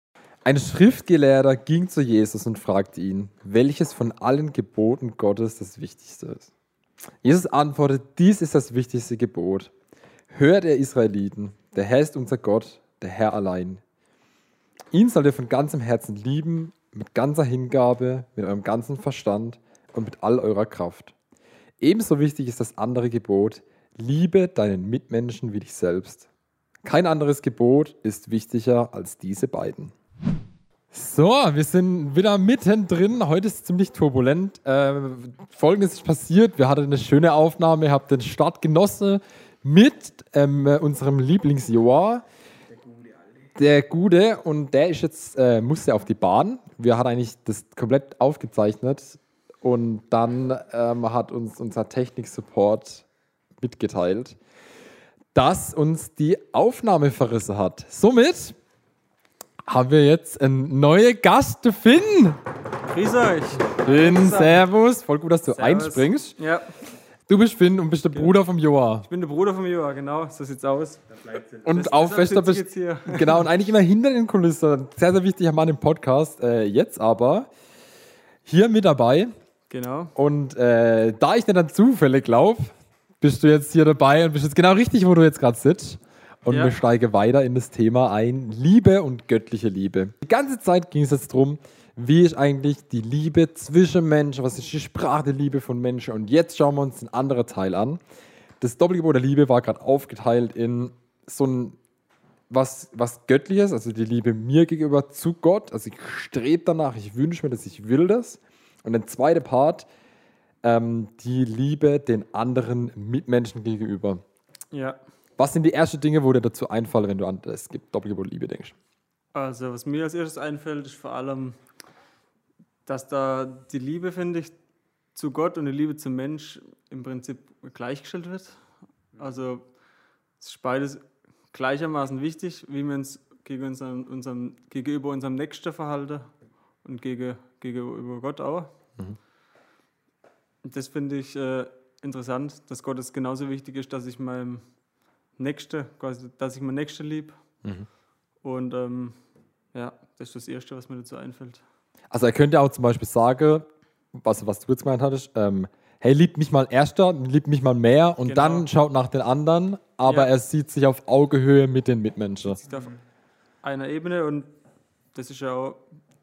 Ein Schriftgelehrter ging zu Jesus und fragte ihn, welches von allen Geboten Gottes das wichtigste ist. Jesus antwortet, dies ist das wichtigste Gebot. Hört ihr Israeliten, der Herr ist unser Gott, der Herr allein. Ihn sollt ihr von ganzem Herzen lieben, mit ganzer Hingabe, mit eurem ganzen Verstand und mit all eurer Kraft. Ebenso wichtig ist das andere Gebot, liebe deinen Mitmenschen wie dich selbst. Kein anderes Gebot ist wichtiger als diese beiden. So, wir sind wieder mittendrin. Heute ist es ziemlich turbulent. Äh, Folgendes ist passiert. Wir hatten eine schöne Aufnahme. Ihr habt den Start genossen mit ähm, unserem Lieblingsjoa. Der Gute. Und der ist jetzt, äh, musste auf die Bahn. Wir hatten eigentlich das komplett aufgezeichnet. Und dann ähm, hat uns unser Technik-Support mitgeteilt, dass uns die Aufnahme verrissen hat. Somit haben wir jetzt einen neuen Gast, der Finn. Grüß euch. Finn, servus. Voll gut, dass du Servus. einspringst. Ja, Du bist Finn und bist der Bruder vom Joa. ich bin der Bruder vom Joa, genau, so sieht's aus. Und Das- bist. jetzt hier. Genau, und eigentlich immer hinter den Kulissen. Sehr, sehr wichtiger Mann im Podcast. Äh, jetzt aber hier mit dabei. Genau. Und äh, da ich nicht an Zufälle glaube, bist du jetzt hier dabei und bist jetzt genau richtig, wo du jetzt gerade sitzt. Und Ja. wir steigen weiter in das Thema ein: Liebe und göttliche Liebe. Die ganze Zeit ging es jetzt darum, wie ist eigentlich die Liebe zwischen Menschen, was ist die Sprache der Liebe von Menschen. Und jetzt schauen wir uns einen anderen Teil an. Das Doppelgebot der Liebe war gerade aufgeteilt in so ein was, was Göttliches, also die Liebe mir gegenüber zu Gott. Also ich strebe danach, ich wünsche mir das, ich will das. Und der zweite Part, ähm, die Liebe den anderen Mitmenschen gegenüber. Ja. Was sind die ersten Dinge, wo dir dazu einfallen, wenn du an das gibt Doppelgebot Liebe denkst? Also, was mir als erstes einfällt, ist vor allem, dass da die Liebe, finde ich, zu Gott und die Liebe zum Mensch im Prinzip gleichgestellt wird. Also, es ist beides gleichermaßen wichtig, wie wir uns gegen unseren, unserem, gegenüber unserem Nächsten verhalten und gegen, gegenüber Gott auch. Und Das finde ich äh, interessant, dass Gott es genauso wichtig ist, dass ich meinem Nächsten, quasi, dass ich meinen Nächsten lieb. Und ähm, Ja, das ist das Erste, was mir dazu einfällt. Also er könnte auch zum Beispiel sagen, was, was du jetzt gemeint hattest, ähm, hey, liebt mich mal erster, liebt mich mal mehr und Genau. dann schaut nach den anderen, aber Ja. er sieht sich auf Augenhöhe mit den Mitmenschen. Ist auf einer Ebene und das ist ja auch